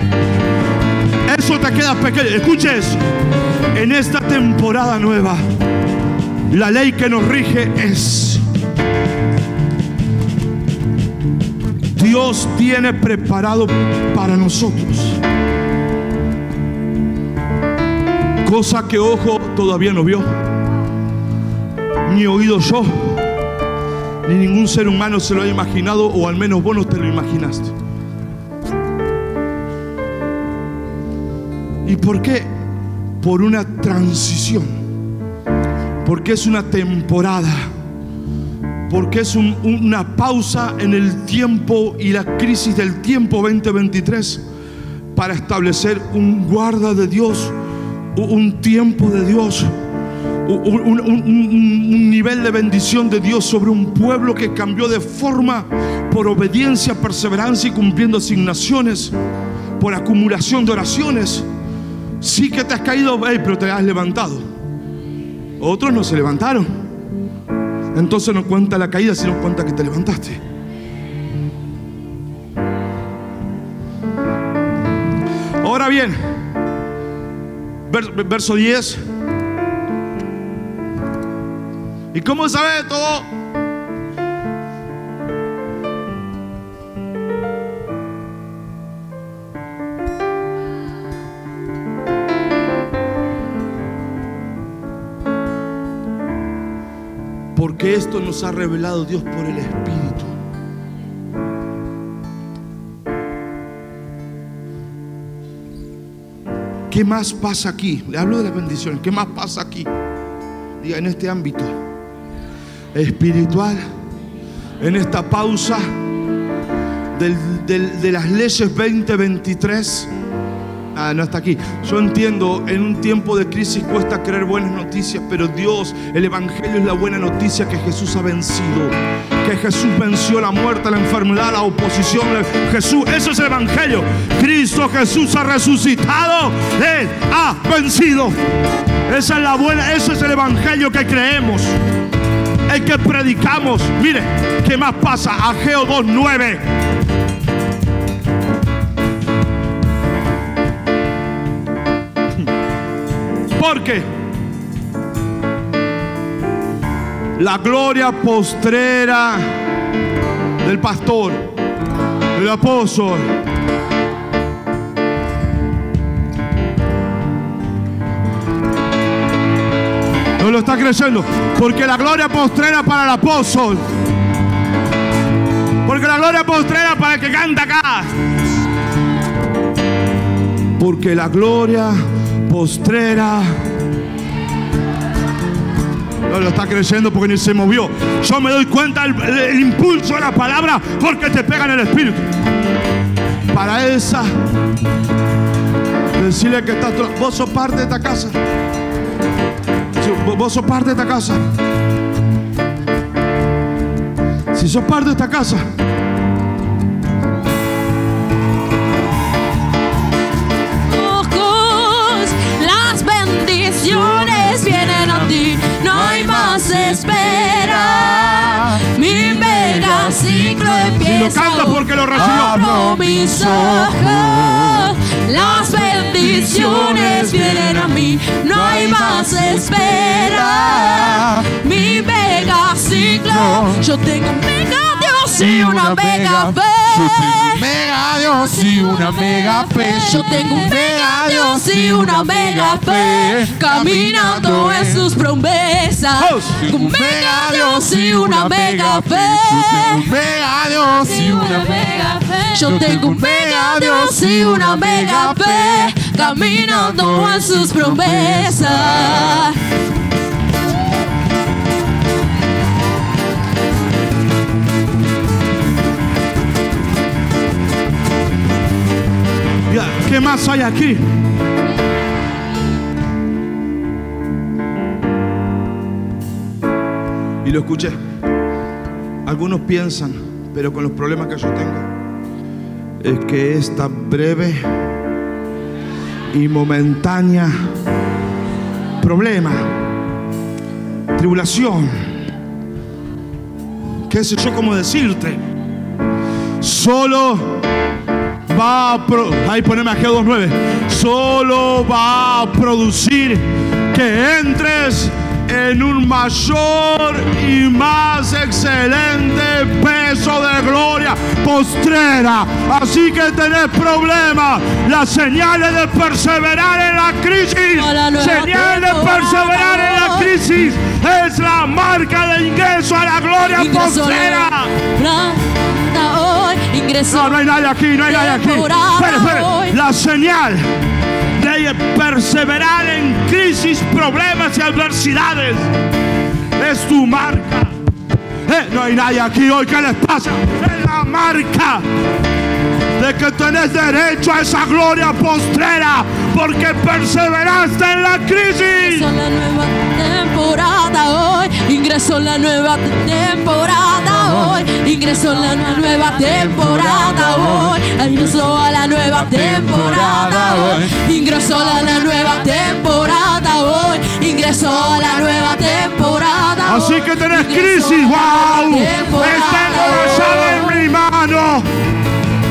Eso te queda pequeño. Escuche eso. En esta temporada nueva, la ley que nos rige es Dios tiene preparado para nosotros cosa que ojo todavía no vio, ni oído yo, ni ningún ser humano se lo ha imaginado, o al menos vos no te lo imaginaste. ¿Y por qué? Por una transición, porque es una temporada, porque es un- una pausa en el tiempo y la crisis del tiempo 2023 para establecer un guarda de Dios, un tiempo de Dios, un, nivel de bendición de Dios sobre un pueblo que cambió de forma por obediencia, perseverancia y cumpliendo asignaciones, por acumulación de oraciones. Sí que te has caído, pero te has levantado. Otros no se levantaron. Entonces no cuenta la caída, sino cuenta que te levantaste. Ahora bien, verso 10. ¿Y cómo sabe todo? Porque esto nos ha revelado Dios por el Espíritu. ¿Qué más pasa aquí? Le hablo de las bendiciones. ¿Qué más pasa aquí? Diga, en este ámbito espiritual, en esta pausa de las leyes 2023. Ah, no está aquí. Yo entiendo, en un tiempo de crisis cuesta creer buenas noticias, pero Dios, el Evangelio es la buena noticia que Jesús ha vencido. Que Jesús venció la muerte, la enfermedad, la oposición. Jesús, eso es el Evangelio. Cristo Jesús ha resucitado. Él ha vencido. Esa es la buena, eso es el Evangelio que creemos. El que predicamos. Mire, ¿qué más pasa? Ageo 2.9. Porque la gloria postrera del pastor, del apóstol, no lo está creyendo. Porque la gloria postrera para el apóstol. Porque la gloria postrera para el que canta acá. Porque la gloria postrera. No lo está creyendo porque ni se movió. Yo me doy cuenta el, el- el impulso de la palabra porque te pega en el espíritu. Para esa, decirle que estás. Vos sos parte de esta casa. Vos sos parte de esta casa. Si sos parte de esta casa. Espera. Mi mega ciclo lo empieza. cantas hoy. porque lo recibió. Abro mis ojos, las bendiciones vienen a mí, no hay más espera. Mi mega ciclo, yo tengo un mega Dios y una mega fe. Mega Dios y una mega fe. Yo tengo un mega Dios y una mega fe, caminando en sus promesas. Un mega Dios y una mega fe. Mega Dios y una mega fe. Yo tengo un mega Dios y una mega fe, caminando en sus promesas. ¿Qué más hay aquí? Y lo escuché. Algunos piensan, pero con los problemas que yo tengo, es que esta breve y momentánea problema, tribulación, qué sé yo cómo decirte, solo va a pro- ahí poneme a G29 solo va a producir que entres en un mayor y más excelente peso de gloria postrera. Así que tenés problemas. Las señales de perseverar en la crisis, señales de perseverar en la crisis es la marca de ingreso a la gloria postrera. No, no hay nadie aquí, no hay nadie aquí. Espere, espere. La señal de perseverar en crisis, problemas y adversidades es tu marca. Eh, no hay nadie aquí hoy. ¿Qué les pasa? Es la marca de que tenés derecho a esa gloria postrera porque perseveraste en la crisis. La nueva temporada hoy. Ingreso en la nueva temporada hoy. Ingreso en la nueva temporada hoy. Ingreso a la nueva temporada hoy. Ingreso a la nueva temporada hoy. Ingreso a la nueva temporada Así que tenés crisis. ¡Wow! Está en mi mano.